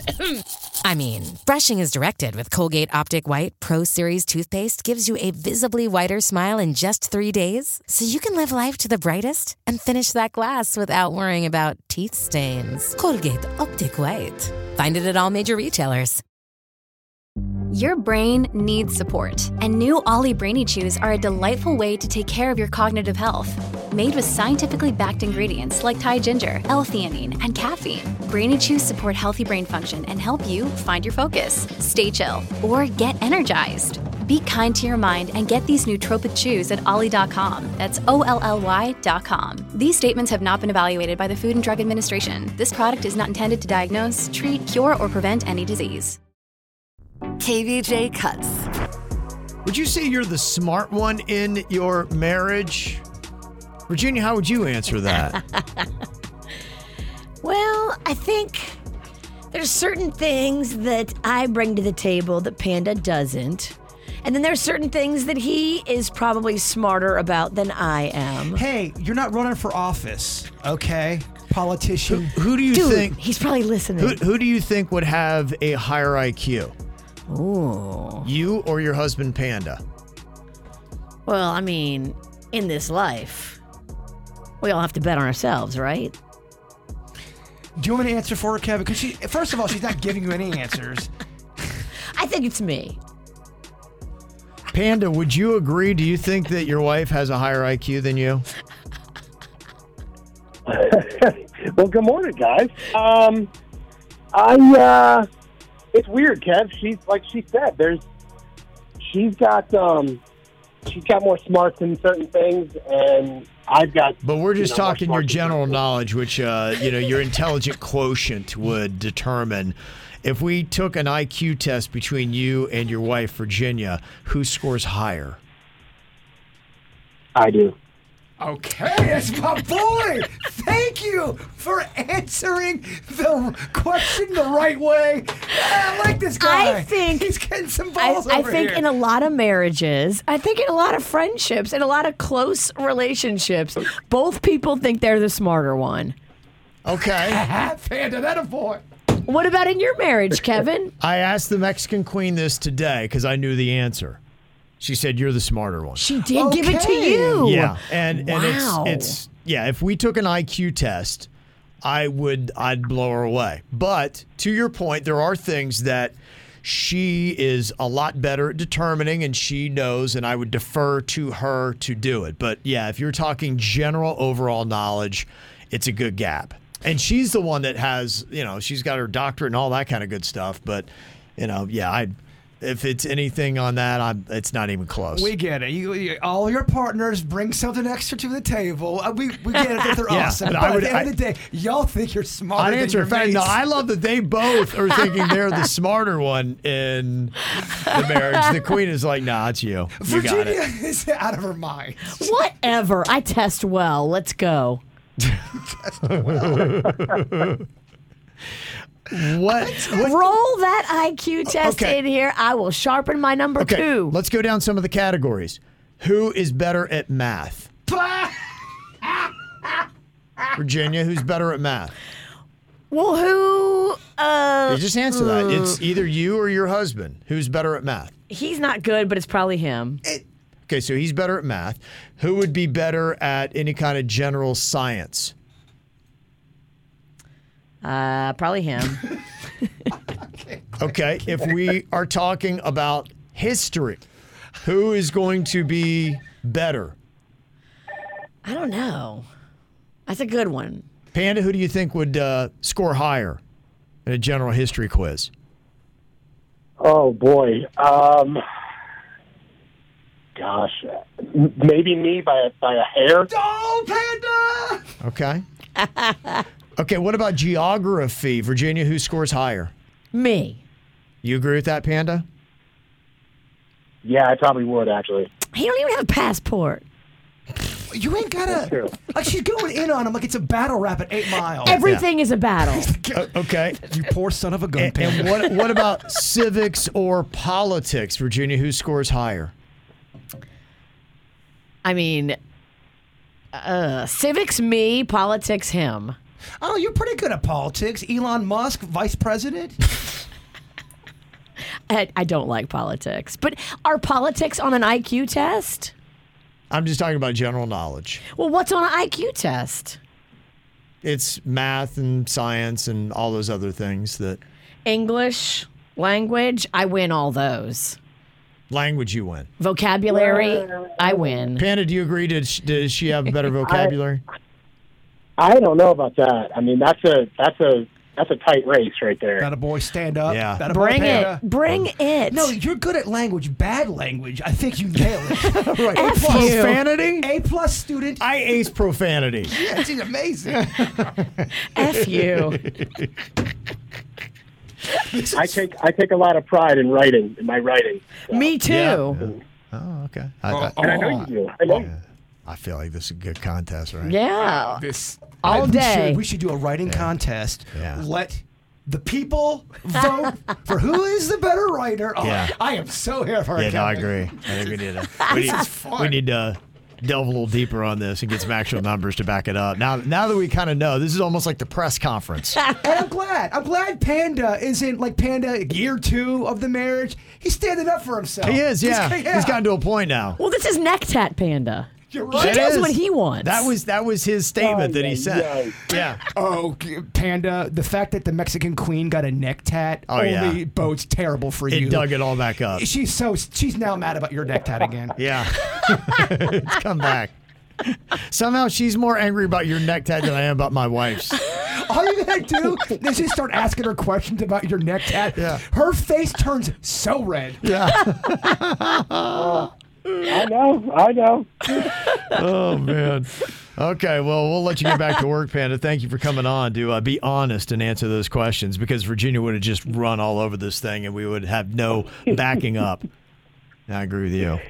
I mean, brushing is directed with Colgate Optic White Pro Series toothpaste gives you a visibly whiter smile in just three days, so you can live life to the brightest and finish that glass without worrying about teeth stains. Colgate Optic White. Find it at all major retailers. Your brain needs support, and new Ollie Brainy Chews are a delightful way to take care of your cognitive health. Made with scientifically backed ingredients like Thai ginger, L-theanine, and caffeine, Brainy Chews support healthy brain function and help you find your focus, stay chill, or get energized. Be kind to your mind and get these nootropic chews at ollie.com. That's O L L Y.com. These statements have not been evaluated by the Food and Drug Administration. This product is not intended to diagnose, treat, cure, or prevent any disease. KVJ Cuts. Would you say you're the smart one in your marriage? Virginia, how would you answer that? Well, I think there's certain things that I bring to the table that Panda doesn't. And then there's certain things that he is probably smarter about than I am. Hey, you're not running for office, okay? Politician. who do you Dude, think he's probably listening. who, who do you think would have a higher IQ? Ooh. You or your husband Panda? Well, I mean, in this life, we all have to bet on ourselves, right? Do you want me to answer for her, Kevin? Because she, first of all, she's not giving you any answers. I think it's me. Panda, would you agree? Do you think that your wife has a higher IQ than you? well, good morning, guys. Um, I uh, it's weird, Kev. She's like she said. There's she's got um, she's got more smarts in certain things, and I've got. But we're just you know, more talking your smarts in certain general things. knowledge, which uh, you know your intelligent quotient would determine. If we took an IQ test between you and your wife, Virginia, who scores higher? I do. Okay, that's my boy. Thank you for answering the question the right way. I like this guy. I think- he's getting some I, balls I over think here. in a lot of marriages, I think in a lot of friendships, in a lot of close relationships, both people think they're the smarter one. Okay. Ah, Panda, that a boy. What about in your marriage, Kevin? I asked the Mexican queen this today because I knew the answer. She said, "You're the smarter one." She did give it to Okay. you. Yeah, and and Wow. it's it's yeah. If we took an IQ test, I would I'd blow her away. But to your point, there are things that she is a lot better at determining, and she knows, and I would defer to her to do it. But yeah, if you're talking general overall knowledge, it's a good gap. And she's the one that has you know she's got her doctorate and all that kind of good stuff. But you know, yeah, I. If it's anything on that, I'm, it's not even close. We get it. You, you, all your partners bring something extra to the table. Uh, We, we get it that they're Yeah, awesome. but But, I would- at the end I- of the day, y'all think you're smarter I'd than answer. your In fact, no, mates. I love that they both are thinking they're the smarter one in the marriage. The queen is like, nah, it's you. You got Virginia it. is out of her mind. Whatever. I test well. Let's go. What? Roll that IQ test Okay. in here. I will sharpen my number Okay, two. let's go down some of the categories. Who is better at math? Virginia, who's better at math? Well, who? Uh, You just answer that. It's either you or your husband. Who's better at math? he's not good, but it's probably him. Eh. Okay, so he's better at math. Who would be better at any kind of general science? Uh, probably him. Okay, if we are talking about history, who is going to be better? I don't know. That's a good one. Panda, who do you think would uh, score higher in a general history quiz? Oh boy. Um, gosh, M- maybe me by a, by a hair. Oh, Panda! Okay. Okay, what about geography? Virginia, who scores higher? Me. You agree with that, Panda? Yeah, I probably would actually. He don't even have a passport. You ain't true. gotta. Like she's going in on him like it's a battle rap at eight mile. Everything is a battle. Uh, okay. you poor son of a gun. And, and what what about civics or politics, Virginia? Who scores higher? I mean, uh, civics me, politics him. Oh, you're pretty good at politics. Elon Musk, vice president. I, I don't like politics, but are politics on an IQ test? I'm just talking about general knowledge. Well, what's on an IQ test? It's math and science and all those other things that English, language, I win all those. language you win. Vocabulary, I win. Panda, do you agree? Did she, does she have better vocabulary? I don't know about that. I mean, that's a that's a that's a tight race right there. That a boy, stand up. Yeah. That a boy, Bring it. Panda. Bring it. No, you're good at language. Bad language. I think you nailed it. right. A F plus. you. Profanity? A plus student. I ace profanity. Yeah, she's amazing. F you. I take I take a lot of pride in writing in my writing, Me too. Yeah. Oh, okay. I, I, and I know you do. I know. you do. I feel like this is a good contest, right? Yeah. this All we day. Should, we should do a writing contest. Yeah. Let the people vote for who is the better writer. Oh, Yeah. I am so here for Yeah, it. no, I agree. I think we need to. We need, we need to delve a little deeper on this and get some actual numbers to back it up. Now, now that we kind of know, this is almost like the press conference. And I'm glad. I'm glad Panda isn't like Panda year two of the marriage. He's standing up for himself. He is, He's- yeah. He's gotten to a point now. Well, this is neck tat panda. You're He right. That does is- what he wants. That was that was his statement that he said. Yeah. Oh, Panda! The fact that the Mexican queen got a neck tat Oh, yeah. only bodes terrible for you. It dug it all back up. She's so she's now mad about your neck tat again. Yeah. it's come back. Somehow she's more angry about your neck tat than I am about my wife's. All you gotta do is just start asking her questions about your neck tat. Yeah. Her face turns so red. Yeah. I know. I know. Oh man. Okay, well, we'll let you get back to work, Panda. Thank you for coming on to uh, be honest and answer those questions because Virginia would have just run all over this thing and we would have no backing up. I agree with you.